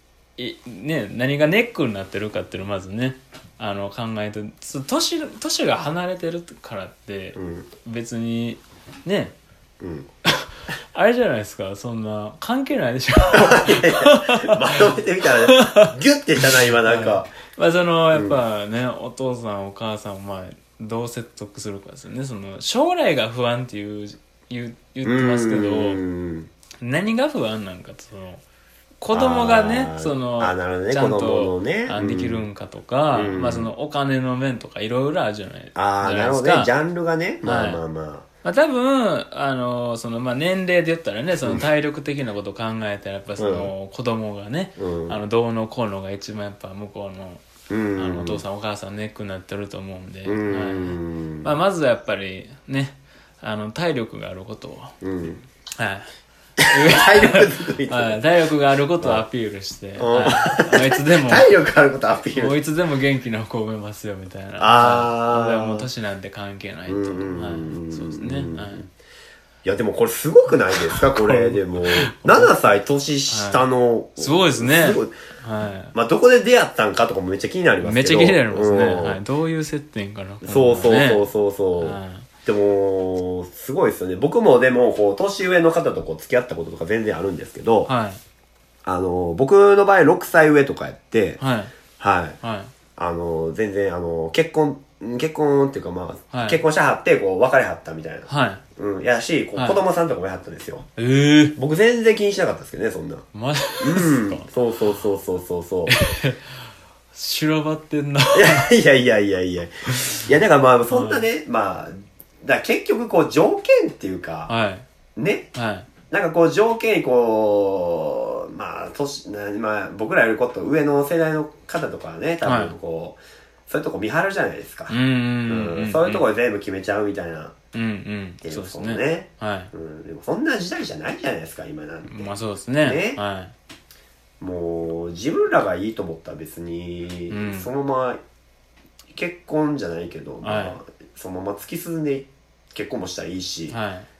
いね、何がネックになってるかっていうのをまずねあの考えてそ年年が離れてるからっ てん別にね、ん あれじゃないですかそんな関係ないでしょ まとめてみたら、ギュッてしたな、今なんか。まあそのやっぱね、お父さんお母さんまあどう説得するかですよねその将来が不安っていう言う言ってますけどうん何が不安なんかその子供がねあーそのあーなるほどねちゃん子供と、のねあうんできるんかとか、うんまあ、そのお金の面とかいろいろあるじゃないああ、じなゃいるでほすどね。かジャンルがね。まはあいまあままあ、多分あのその、まあ、年齢で言ったらねその体力的なことを考えたらやっぱその、子供がね、うんあのどうのこうのが一番やっぱ向こうの,、あ。うあのおん。父さんお母さんネックになってると思うんで、うはいん。まあ、まずはやっぱりねあの体力があることを、はうん。い、体力作り。はい、体力があることをアピールして、んはい、あいつでも、体力あることアピールもういつでも元気な子を産めますよみたいな。あーはい俺はもう年なんて関係ないと。うんうんうんはい、そうですね。はい。いやでもこれすごくないです かこれでも。7歳年下の。すごいですねすごい。はまあどこで出会ったんかとかもめっちゃ気になりまい。すめっちけゃど。気になりますね。うんはい、どういう接点かな。そうそうそうう。そうそう。はいでも、すごいですよね。僕もでも、こう、年上の方とこう、付き合ったこととか全然あるんですけど、はい。あの、僕の場合6歳上とかやって、はい。はい。はい。あの、全然、あの、結婚、ん結婚っていうかまあ、はい結婚してはって、こう、別れはったみたいな。はい。うん、やし、こうはい子供さんとかもやはったんですよ。えー、僕全然気にしなかったですけどね、そんな。マジっうすかん。。そうそうそうそうそうそう。修羅場ってんな。いやいやいやいやいや。いや、だからまあ、そんなね、まあ、だから結局こう、条件っていうか、はい。ね、はい。なんかこう、条件にこう、まあ、年、なまあ、僕らよりこと上の世代の方とかはね、多分こう、そういうとこ見張るじゃないですかう。んうんん。うんんそういうとこで全部決めちゃうみたいな。うんうん。でそうですそうね。ねはうん、でもそんな時代じゃないじゃないですか、今なんてい。。まあそうですねね。はもう、自分らがいいと思ったら別に、うんそのまま、結婚じゃないけど、まあはそのまま突き進んでい、結婚もしたらいいし、い。はい。